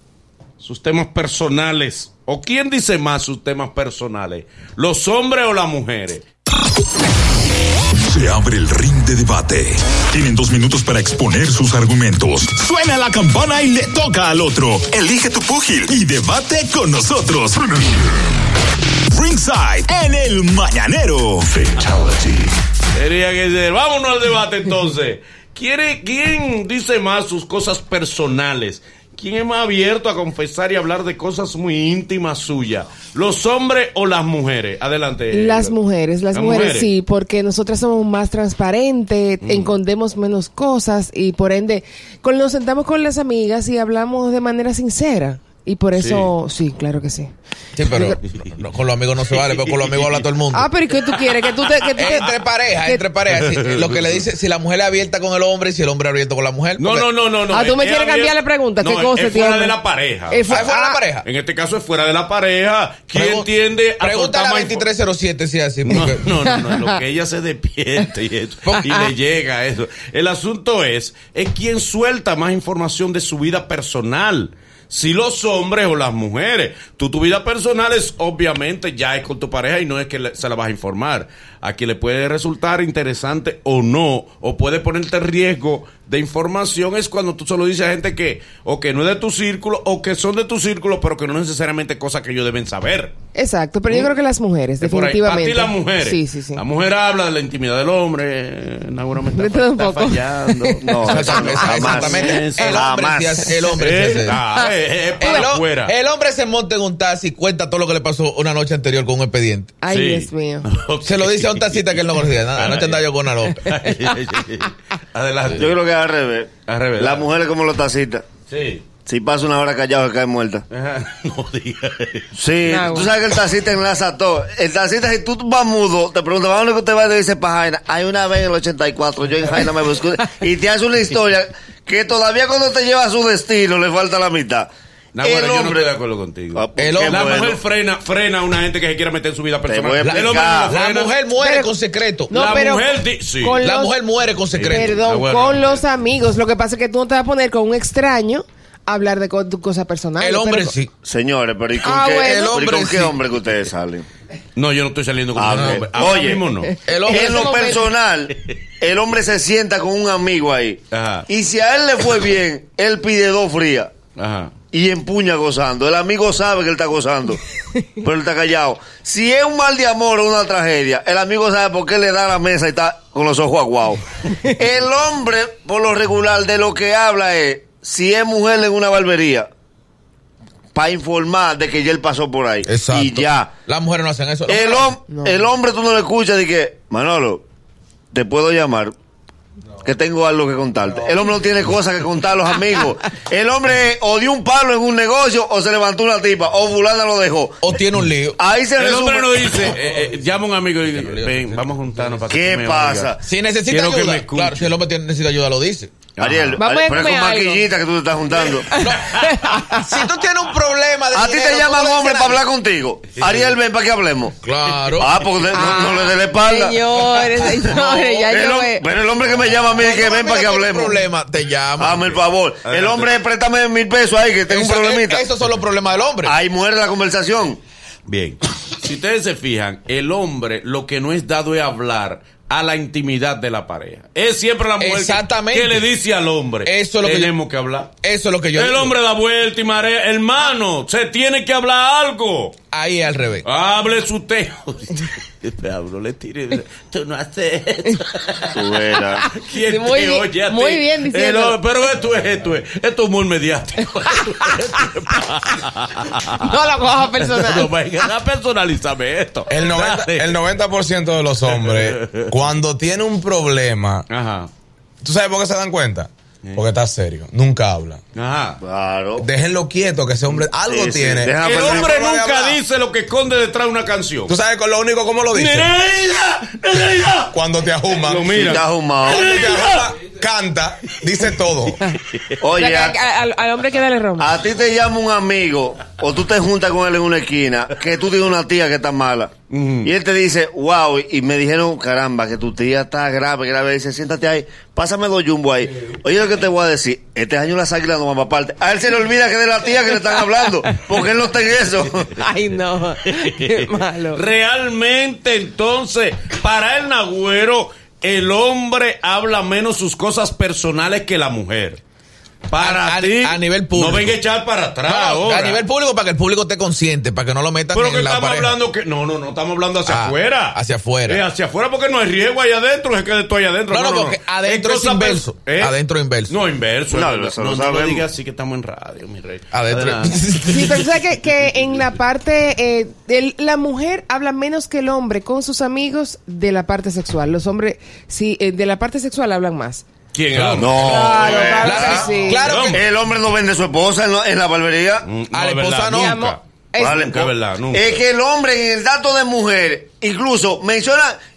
sus temas personales? ¿O quién dice más sus temas personales? ¿Los hombres o las mujeres? Se abre el ring de debate. Tienen dos minutos para exponer sus argumentos. Suena la campana y le toca al otro. Elige tu púgil y debate con nosotros. Ringside en el mañanero. Sería que dice, vámonos al debate entonces. ¿Quiere- ¿Quién dice más sus cosas personales? ¿Quién es más abierto a confesar y hablar de cosas muy íntimas suyas? ¿Los hombres o las mujeres? Adelante. Las mujeres, las, mujeres, sí, porque nosotras somos más transparentes, Mm. escondemos menos cosas y por ende con, nos sentamos con las amigas y hablamos de manera sincera. Y por eso, sí, claro que sí. Sí, pero no, con los amigos no se vale, pero con los amigos habla todo el mundo. Ah, pero ¿y qué tú quieres? Que tú te... Que tú te- Entre parejas, que- entre parejas. Si- lo que le dice, si la mujer es abierta con el hombre y si el hombre es abierto con la mujer. No, porque- no, no, no, no. Ah, tú me Es quieres cambiar abierto- la pregunta. ¿Qué No, cosa es fuera tiene? de la pareja. Es fu- Ah, fuera de ah, la pareja. En este caso es fuera de la pareja. ¿Quién Pregun- tiende a Pregunta a soltar la más 2307 si es así. No, porque- no, no, no, lo que ella se despierte y, eso, y le llega eso. El asunto es, es quien suelta más información de su vida personal. Si los hombres o las mujeres. Tú, tu vida personal es obviamente ya es con tu pareja y no es que le- se la vas a informar. A quien le puede resultar interesante o no, o puede ponerte en riesgo de información es cuando tú solo dices a gente que o que no es de tu círculo o que son de tu círculo, pero que no necesariamente cosas que ellos deben saber. Exacto, pero yo creo que las mujeres, Es por ahí. Para definitivamente. ti las mujeres. Sí, sí, sí. La mujer habla de la intimidad del hombre. Nauro me está, De todo está un poco. fallando. No, Exactamente, jamás exactamente. eso, El hombre jamás. sí hace- el hombre sí Eh, hace eso. ah, eh, eh, para El, ho- afuera. el hombre se monta en un taxi y cuenta todo lo que le pasó una noche anterior con un expediente. Ay, Sí. Dios mío. Ok. Se lo dice a un taxista que él no conocía. Nada, Caray. anoche andaba yo con una loca. Ay, ay, ay. Adelante. Yo creo que es al revés. Al revés. Las mujeres como los tacitas. Sí. Si pasa una hora callado, se cae muerta. Ajá, No diga eso. Sí, Nah, tú güey. sabes que el tacita enlaza todo. El tacita, si tú vas mudo, te pregunta, ¿para dónde que usted va? Y te dice, para Jaina. Hay una vez en el 84, yo en Jaina me busco. Y te hace una historia que todavía cuando te lleva a su destino le falta la mitad. Naguará, yo no estoy de acuerdo contigo. Ah, pues, El qué la hombre, bueno. mujer frena, frena a una gente que se quiera meter en su vida personal. voy a El hombre explicar. no La frena. mujer muere Pero- con secreto. No, la pero mujer di- sí. con la los- mujer muere con secreto. Perdón, Ah, bueno. con los amigos. Lo que pasa es que tú no te vas a poner con un extraño a hablar de co- tu cosa personal. El hombre Pero- sí. Señores, pero ¿y con, Ah, qué, bueno. pero ¿y El con hombre qué sí. hombre que ustedes salen? No, yo no estoy saliendo con Ah, un ok. hombre. Ahora Oye. mismo no. El hombre en lo se- personal, el hombre se sienta con un amigo ahí. Ajá. Y si a él le fue bien, él pide dos frías. Ajá. y empuña gozando. El amigo sabe que él está gozando, pero él está callado. Si es un mal de amor o una tragedia, el amigo sabe por qué le da a la mesa y está con los ojos aguados. El hombre, por lo regular, de lo que habla es, si es mujer en una barbería, para informar de que ya él pasó por ahí. Exacto. Y ya. Las mujeres no hacen eso. Las El, mujeres- hom- el hombre tú no lo escuchas de que, Manolo, te puedo llamar. Que tengo algo que contarte. El hombre no tiene cosas que contar a los amigos. El hombre o dio un palo en un negocio o se levantó una tipa o fulana lo dejó. o tiene un lío. Ahí se El resume. hombre no dice, eh, eh, llama a un amigo y dice, ven, vamos a juntarnos para que ¿Qué tú me pasa? oigas". Si necesita Quiero que me ayuda, escuche. claro, si el hombre tiene- necesita ayuda, lo dice. Ariel, Vamos a Ariel, pero es con comer algo. maquillita que tú te estás juntando. si tú tienes un problema de A ti te dinero, tú llaman le dices a hombre para nadie. hablar contigo. Ariel, ven para que hablemos. Claro. Ah, porque no, no le dé la espalda. Señores, señores, ya El yo hom- veo. pero el hombre que me llama a mí es que Cuando ven para que tiene un hablemos. problema, te llama. Hazme el favor. El hombre, préstame mil pesos ahí, que ah, tengo un Eso- problemita. Ah. eh, Esos son los problemas del hombre. Ahí muere la conversación. Bien. Si ustedes se fijan, el hombre lo que no es dado es hablar a la intimidad de la pareja. Es siempre la mujer que- Exactamente. que le dice al hombre. Eso es lo que yo- tenemos que hablar. Eso es lo que yo el digo. hombre da vuelta y marea. Hermano, se tiene que hablar algo. Ahí es al revés. Hable su te. Diablo, le tire. Tú no haces esto. Tú verás. ¿Quién Sí, muy te bien, oye a ti? muy bien diciendo. Eh, no, pero esto es, esto es, esto es muy mediático. No la coja No, personal. venga, personalízame esto. El 90%, el 90 de los hombres, cuando tiene un problema, Ajá, ¿tú sabes por qué se dan cuenta? Porque está serio, nunca habla. ajá. Claro. Déjenlo quieto, que ese hombre algo Sí, sí, tiene. deja- Ah, pues, El pero hombre no vale nunca hablar. dice lo que esconde detrás de una canción. ¿Tú sabes con lo único cómo lo dice? ¡Nereida! ¡Nereida! Cuando te ajuman. Lo Si mira. estás ahumado. Cuando te ajuman, canta, dice todo. Oye, La que- a, a- al, al hombre que le rompe. a ti te llama un amigo o tú te juntas con él en una esquina que tú tienes una tía que está mala. Y él te dice, wow, y me dijeron, caramba, que tu tía está grave, grave. Y dice, siéntate ahí, pásame dos jumbo ahí. Oye, lo que te voy a decir, este año las águilas no van para parte. A él se le olvida que es de la tía que le están hablando, porque él no está en eso. Ay, no. Qué malo. Realmente, entonces, para el nagüero, el hombre habla menos sus cosas personales que la mujer. Para A- a- ti, a nivel público. No venga a echar para atrás. No, ahora. a nivel público, para que el público esté consciente, para que no lo metan Pero en que la estamos pareja. hablando que. No, no, no, estamos hablando hacia Ah, afuera. hacia afuera. Eh, hacia afuera porque no hay riesgo ahí adentro, es que estoy adentro. No, no, porque adentro es cosa pers- inverso. Adentro inverso. No, inverso. No, es verdad. eso no, no lo lo sabemos. digas así que estamos en radio, mi rey. Adentro. Adelante. Sí, pero tú sabes que, que en la parte, eh, el- la mujer habla menos que el hombre con sus amigos de la parte sexual. Los hombres, sí, eh, de la parte sexual hablan más. ¿Quién Claro. habla? Ah, No. Claro, claro claro, que sí. claro que- El hombre no vende a su esposa en, la- en la barbería. No, a la es esposa verdad, no. Mi nunca. amor, Mm. es- Vale, nunca, no. ¿verdad? Nunca. Es que el hombre en el dato de mujer, incluso menciona,